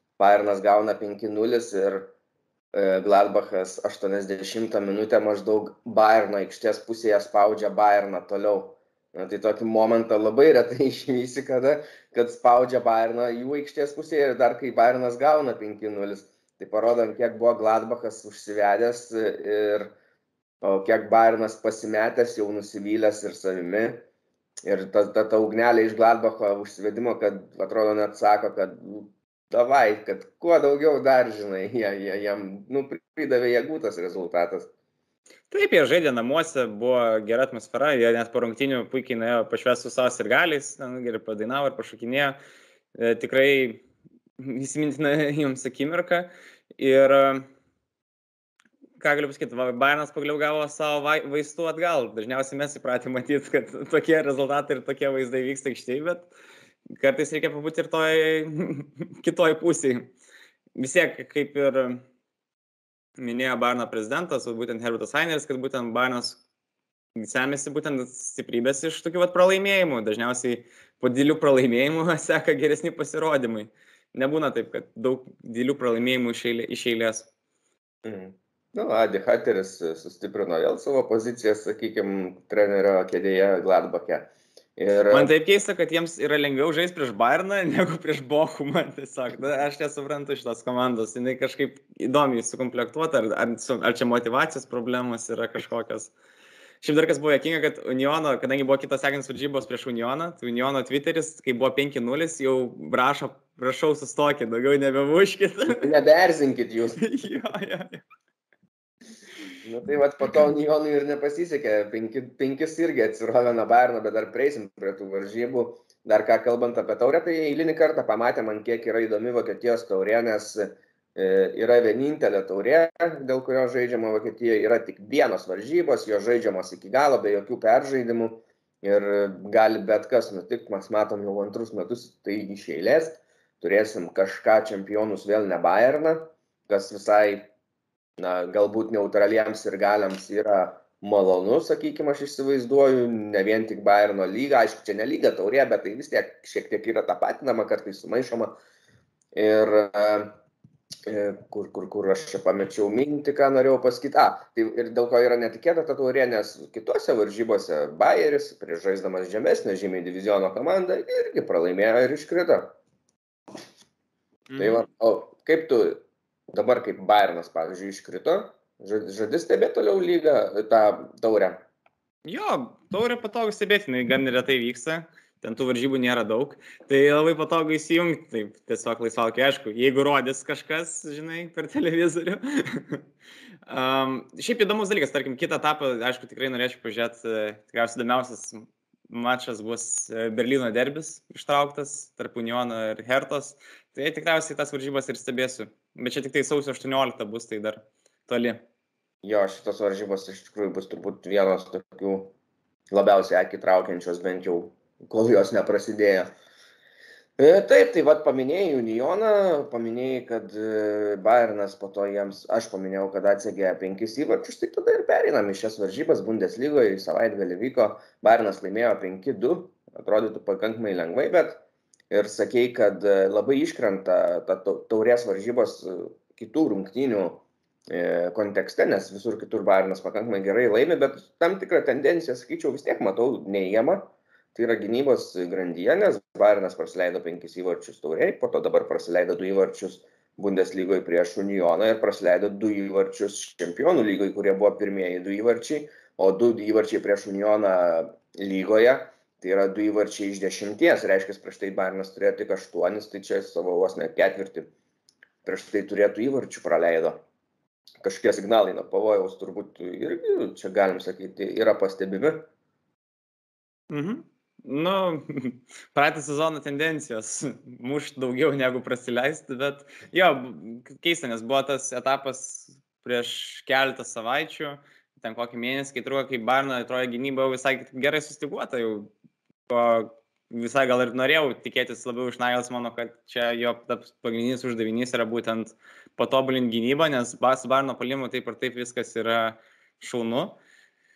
Bayernas gauna 5-0 ir e, Gladbachas 80 minutę maždaug Bayerno aikštės pusėje spaudžia Bayerną toliau. Na, tai tokį momentą labai retai išvysi, kada, kad spaudžia Bayerną jų aikštės pusėje ir dar kai Bayernas gauna 5-0. Tai parodom, kiek buvo Gladbachas užsivedęs ir o kiek Bayernas pasimetęs, jau nusivylęs ir savimi. Ir ta, ta, ta ugnelė iš Gladbacho užsivedimo, kad atrodo net sako, kad davai, kad kuo daugiau dar, žinai, jie, jie, jam nu, pridavė jėgų tas rezultatas. Taip, jie žaidė namuose, buvo gera atmosfera, jie net po rungtinių puikiai nuėjo pašvęs su savo ir galiais, ir padainavo ir pašokinėjo. E, tikrai įsimintina jums akimirka. Ir ką galiu pasakyti, Bairnas pagaliau gavo savo vaistų atgal. Dažniausiai mes įpratę matyti, kad tokie rezultatai ir tokie vaizdai vyksta aikštėje, bet kartais reikia pabūti ir toj kitoj pusėje. Vis tiek, kaip ir minėjo Barno prezidentas, būtent Herbertas Heineris, kad būtent Barnas semėsi būtent stiprybės iš tokių vat pralaimėjimų. Dažniausiai po didelių pralaimėjimų seka geresni pasirodymai. Nebūna taip, kad daug didelių pralaimėjimų iš, eilė, iš eilės. Mm. Nu, Adi Hatteris sustiprino vėl savo poziciją, sakykime, trenerio kėdėje Gladbake. Ir... Man taip keista, kad jiems yra lengviau žaisti prieš Bairną negu prieš Bochumą. Tiesiog, na, aš nesuprantu šitos komandos. Jis kažkaip įdomiai sukomplektuota, ar, ar, ar čia motivacijos problemos yra kažkokios. Šiaip dar kas buvo jokinga, kad Uniono, kadangi buvo kitos sekantis varžybos prieš Unioną, tai Uniono Twitteris, kai buvo 5-0, jau rašo, prašau sustokit, daugiau nebemuškit. Neberzinkit jūs. jo, jo, jo. Nu, tai vat, po to Unionui ir nepasisekė, Penki, penkis irgi atsirovė nuo Bayerno, bet dar prieisim prie tų varžybų. Dar ką kalbant apie taurę, tai eilinį kartą pamatė man, kiek yra įdomi Vokietijos taurė, nes e, yra vienintelė taurė, dėl kurio žaidžiama Vokietijoje, yra tik vienos varžybos, jos žaidžiamos iki galo, be jokių peržaidimų. Ir gali bet kas nutikti, mes matom jau antrus metus tai iš eilės, turėsim kažką čempionus vėl ne Bayerną, kas visai na galbūt neutraliems sirgaliams yra malonu, sakykime, aš įsivaizduoju, ne vien tik Bayerno lyga, aišku, čia ne lyga taurė, bet tai vis tiek šiek tiek yra tapatinama, kartais sumaišoma. Ir e, kur, kur, kur aš čia pamečiau mintį, ką norėjau pasakyti. A, tai ir dėl ko yra netikėta ta taurė, nes kitose varžybose Bayeris, prieš žaisdamas žemesnę žymiai diviziono komandą, irgi pralaimėjo ir iškrito. Mm. Tai va, o kaip tu dabar kaip Bayernas, pavyzdžiui, iškrito, žadi stebėti toliau lygą, tą taurę? Jo, taurė patogu stebėti, jinai gan retai vyksta, ten tų varžybų nėra daug, tai labai patogu įsijungti, taip tiesiog laisvalkiai, aišku, jeigu rodys kažkas, žinai, per televizorių. um, šiaip įdomus dalykas, tarkim, kitą etapą, aišku, tikrai norėčiau pažiūrėti, e, tikriausiai įdomiausias mačas bus e, Berlyno derbis ištrauktas tarp Uniono ir Hertos, tai tikriausiai tas varžybas ir stebėsiu. Bet čia tik tai sausio 18 bus, tai dar toli. Jo, šitos varžybos iš tikrųjų bus turbūt vienos tokių labiausiai akį traukiančios, bent jau kol jos neprasidėjo. E, taip, tai vad paminėjai Unioną, paminėjai, kad e, Bayernas po to jiems, aš paminėjau, kad atsegė penkis įvarčius, tai tada ir pereinam į šias varžybas Bundeslygoje, savaitgalį vyko, Bayernas laimėjo 5-2, atrodytų pakankamai lengvai, bet ir sakei, kad e, labai iškrenta ta taurės varžybos e, kitų rungtynių e, kontekste, nes visur kitur Bairnas pakankamai gerai laimi, bet tam tikrą tendenciją, sakyčiau, vis tiek matau neįjama. Tai yra gynybos grandyje, nes Bairnas praleido penkis įvarčius tauriai, po to dabar praleido du įvarčius Bundeslygoje prieš Unioną ir praleido du įvarčius Čempionų lygoje, kurie buvo pirmieji du įvarčiai, o du įvarčiai prieš Unioną lygoje tai yra du įvarčiai iš dešimties, reiškia, prieš tai Bairnas turėjo tik aštuonis, tai čia savo vos ne ketvirtį prieš tai turėtų įvarčių praleido. Kažkokie signalai nuo pavojaus turbūt irgi, čia galim sakyti, yra pastebimi. Mhm. Nu, praeitą sezoną tendencijos mušti daugiau negu prasileisti, bet jo, keista, nes buvo tas etapas prieš keletą savaičių, ten kokį mėnesį, kai truko, kai Barno atrodo gynyba jau visai gerai sustiguota, jau ko visai gal ir norėjau tikėtis labiau iš Nagelsmano, kad čia jo pagrindinis uždavinys yra būtent patobulinti gynybą, nes Bas Barno palimu taip ir taip viskas yra šaunu.